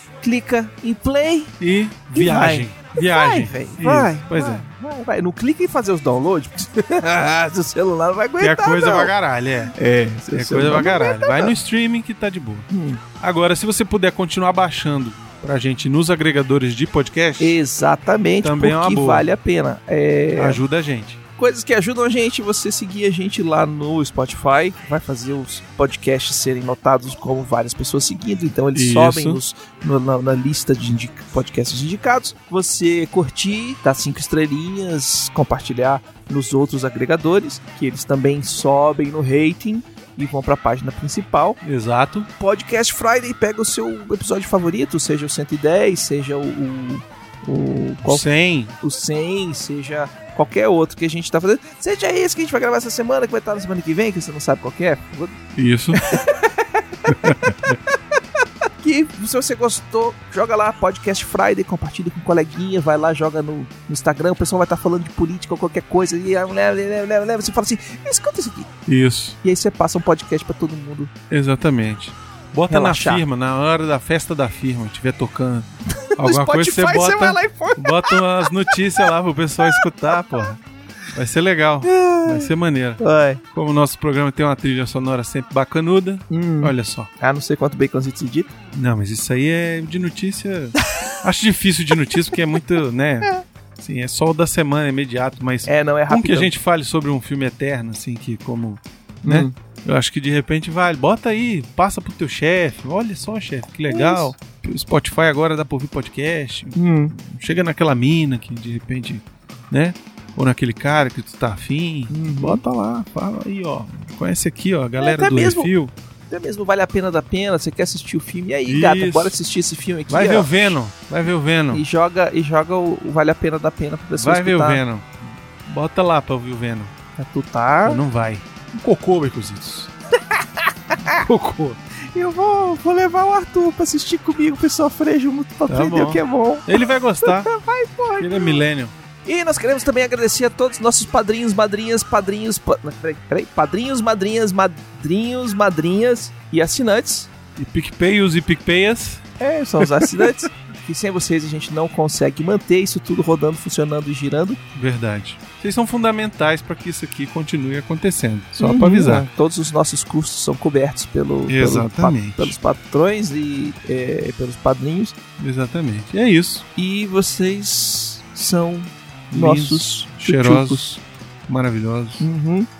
clica em play. E E viagem. Vai, Viagem. velho. Isso. Vai. Pois vai, é. Vai, vai. Não clica em fazer os downloads, porque seu celular não vai Que é aguentar. coisa não. pra caralho, é. É, É coisa pra caralho. Vai no streaming que tá de boa. Hum. Agora, se você puder continuar baixando pra gente nos agregadores de podcast, Exatamente, Também é uma porque boa. Ah. vale a pena. É, ajuda a gente. Coisas que ajudam a gente, você seguir a gente lá no Spotify, vai fazer os podcasts serem notados como várias pessoas seguindo, então eles Isso. sobem nos- no- na, na lista de indi- podcasts indicados. Você curtir, dar cinco estrelinhas, compartilhar nos outros agregadores, que eles também sobem no rating e vão para a página principal. Exato. Podcast Friday pega o seu episódio favorito, seja o 110, seja o. o, o qual- Sem. o 100, seja qualquer outro que a gente tá fazendo. Seja esse que a gente vai gravar essa semana, que vai estar na semana que vem, que você não sabe qual que é. Isso. Que se você gostou, joga lá, Podcast Friday, compartilha com um coleguinha, vai lá, joga no, no Instagram, o pessoal vai estar falando de política ou qualquer coisa, e aí, leva, leva, leva, leva, você fala assim, escuta isso aqui. Isso. E aí você passa um podcast pra todo mundo. Exatamente. Bota Relaxar. na firma, na hora da festa da firma, tiver tocando alguma coisa, você bota, vai lá e põe. bota umas notícias lá pro pessoal escutar, porra. Vai ser legal. Vai ser maneiro. Vai. Como o nosso programa tem uma trilha sonora sempre bacanuda, Hum. olha só. Ah, não sei quanto baconzitos edita. Não, mas isso aí é de notícia. Acho difícil de notícia, porque é muito, né? Sim, é só o da semana, é imediato, mas É, não, é como rápido. que a gente fale sobre um filme eterno, assim, que como. né? Hum. Eu acho que de repente vale. Bota aí, passa pro teu chefe. Olha só, chefe, que legal. O Spotify agora dá pra ouvir podcast. Hum. Chega naquela mina que de repente, né? Ou naquele cara que tu tá afim. Bota lá, fala aí, ó. Conhece aqui, ó, a galera É, até do mesmo. refil. Até mesmo vale a pena da pena, você quer assistir o filme, e aí, Isso. gata, bora assistir esse filme aqui, Vai ó. ver o Venom, vai ver o Venom. E joga, e joga o, o Vale a Pena da Pena pra pessoa Vai ver o escutar. Venom. Bota lá pra ouvir o Venom. Tu tá? Ou Não vai. Um cocô, Becositos. cocô. Eu vou, vou levar o Arthur pra assistir comigo, pessoal frejo muito pra Tá aprender bom. o que é bom. Ele vai gostar. Ele é millennial. E nós queremos também agradecer a todos os nossos padrinhos, madrinhas, padrinhos. Pa... não, Peraí, peraí. Padrinhos, madrinhas, madrinhos, madrinhas e assinantes. E PicPayos e PicPayas. É, são os assinantes. que sem vocês a gente não consegue manter isso tudo rodando, funcionando e girando. Verdade. Vocês são fundamentais para que isso aqui continue acontecendo. Só Uhum. pra avisar. É, Todos os nossos custos são cobertos pelo, pelo Exatamente. pa- pelos patrões e é, pelos padrinhos. Exatamente. E é isso. E vocês são nossos Cheirosos, maravilhosos tchutchucos. Uhum.